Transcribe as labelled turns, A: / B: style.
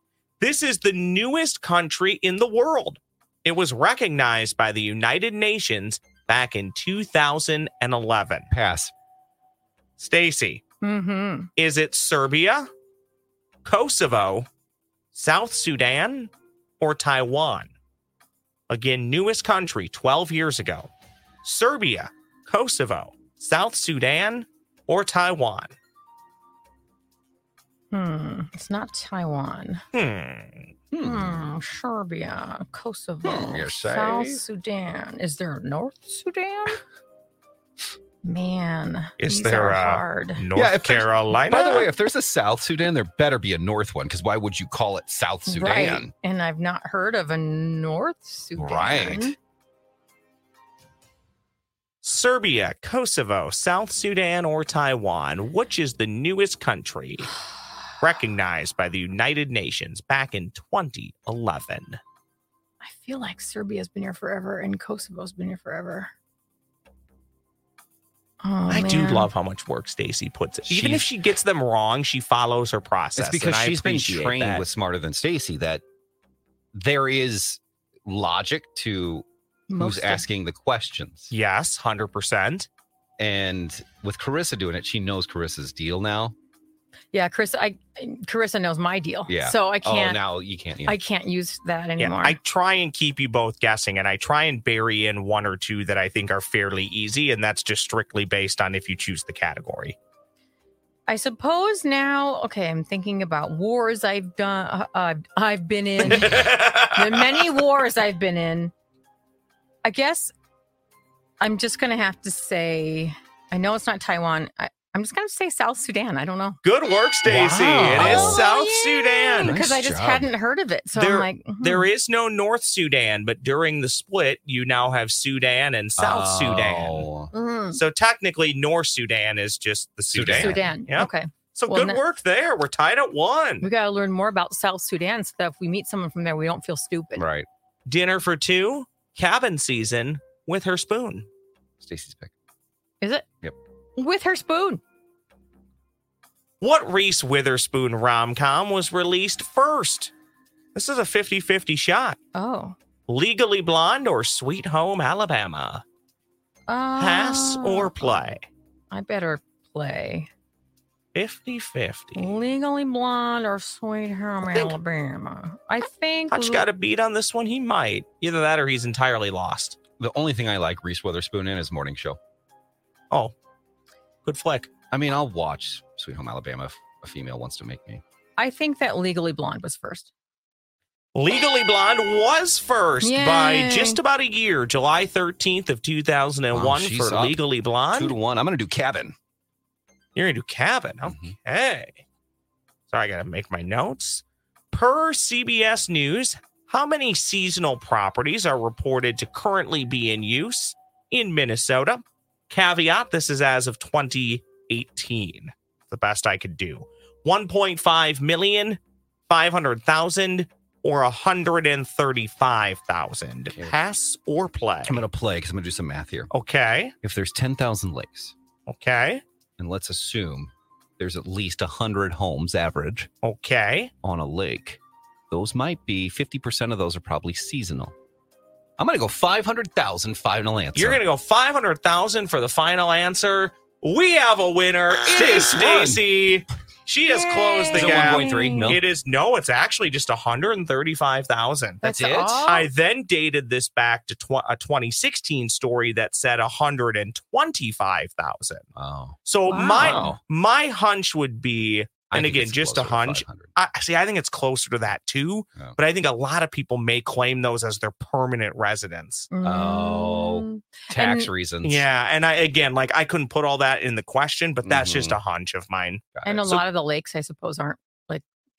A: This is the newest country in the world. It was recognized by the United Nations back in 2011.
B: Pass.
A: Stacy,
C: Mm-hmm.
A: is it Serbia, Kosovo, South Sudan, or Taiwan? Again, newest country 12 years ago. Serbia, Kosovo, South Sudan, or Taiwan?
C: Hmm. It's not Taiwan.
A: Hmm.
C: Hmm. Serbia, Kosovo,
B: Hmm, you say?
C: South Sudan. Is there a North Sudan? Man,
A: Is
C: these
A: there
C: are
A: a-
C: hard.
A: North
B: Yeah, if there's-
A: Carolina.
B: By the way, if there's a South Sudan, there better be a North one, because why would you call it South Sudan?
C: Right. And I've not heard of a North Sudan.
B: Right.
A: Serbia, Kosovo, South Sudan, or Taiwan, which is the newest country recognized by the United Nations back in 2011?
C: I feel like Serbia's been here forever and Kosovo's been here forever. Oh,
A: I do
C: man.
A: love how much work Stacy puts. in. Even
B: She's-
A: if she gets them wrong, she follows her process.
B: It's because
A: and I
B: she's been
A: appreciate
B: trained
A: that.
B: with smarter than Stacy that there is logic to
C: Most
B: who's
C: of-
B: asking the questions.
A: Yes, 100%.
B: And with Carissa doing it, she knows Carissa's deal now.
C: Yeah, Chris. I Carissa knows my deal.
B: Yeah.
C: So I
B: Oh,
C: can't.
B: now you can't.
C: I can't use that
A: Yeah,
C: anymore.
A: I try and keep you both guessing, and I try and bury in one or two that I think are fairly easy, and that's just strictly based on if you choose the category.
C: I suppose now, okay, I'm thinking about wars I've done, uh, uh, I've been in, the many wars I've been in. I guess I'm just going to have to say, I know it's not Taiwan. I, I'm just going to say South Sudan. I don't know.
A: Good work, Stacy.
B: Wow.
A: It is
B: Oh,
A: South Sudan.
C: Because I
B: Nice
C: just
B: job.
C: hadn't heard of it. So
A: There-
C: I'm like, mhm.
A: There is no North Sudan, but during the split, you now have Sudan and South Sudan.
B: Oh.
C: Mm,
A: So technically, North Sudan is just the Sudan.
B: Sudan.
C: Sudan.
A: Yeah.
C: Okay.
A: So
C: Well,
A: good
C: no- Hmm.
A: work there. We're tied at
C: We
A: one.
C: got to learn more about South Sudan so that if we meet someone from there, we don't feel stupid.
B: Right.
A: Dinner for two, cabin season with her spoon.
B: Stacy's pick.
C: Is it?
B: Yep.
C: With her spoon.
A: What Reese Witherspoon rom com was released first? This is a 50 50 shot.
C: Oh.
A: Legally Blonde or Sweet Home Alabama?
C: Uh,
A: Pass or play?
C: I better play.
A: 50 50.
C: Legally Blonde or Sweet Home
A: I think-
C: Alabama? I think
A: Hutch got a beat on this one. He might. Either that or he's entirely lost.
B: the only thing I like Reese Witherspoon in is Morning Show.
A: Oh, good flick.
B: I mean, I'll watch Sweet Home Alabama if a female wants to make me.
C: I think that Legally Blonde was first.
A: Legally Blonde was first by
C: Yay.
A: just about a year, July 13th of 2001
B: Wow, she's
A: for
B: up.
A: Legally
B: Two to
A: Blonde.
B: one. I'm going to do Cabin.
A: You're going to do Cabin. Okay.
B: Mhm.
A: Sorry, I got to make my notes. Per CBS News, how many seasonal properties are reported to currently be in use in Minnesota? Caveat this is as of 2018, the best I could do. 1.5 million, 500,000, or 135,000.
B: Okay.
A: Pass or play?
B: I'm going to play because I'm going to do some math here.
A: Okay.
B: If there's 10,000 lakes,
A: Okay.
B: and let's assume there's at least 100 homes average
A: Okay.
B: on a lake, those might be 50% of those are probably seasonal. I'm going to go 500,000 final answer.
A: You're going to go 500,000 for the final answer. We have a winner. It is
B: Stace won.
A: Stacy. She has
C: Yay.
A: closed the
B: Is it
A: gap.
B: 1.3? No.
A: It is no, it's actually just 135,000.
B: That's it?
C: all?
A: I then dated this back to tw- a 2016 story that said 125,000.
B: Wow.
A: So
C: Wow.
A: my my hunch would be
B: I
A: And
B: think
A: again,
B: it's
A: just a
B: closer to
A: hunch.
B: 500.
A: I see I think it's closer to that too,
B: Yeah.
A: but I think a lot of people may claim those as their permanent residence.
B: Oh.
C: Mm.
B: Tax
C: And-
B: reasons.
A: Yeah, and I again like I couldn't put all that in the question, but that's just
B: Mhm.
A: a hunch of mine.
B: Got
C: And
B: it.
C: a
A: So-
C: lot of the lakes, I suppose, aren't like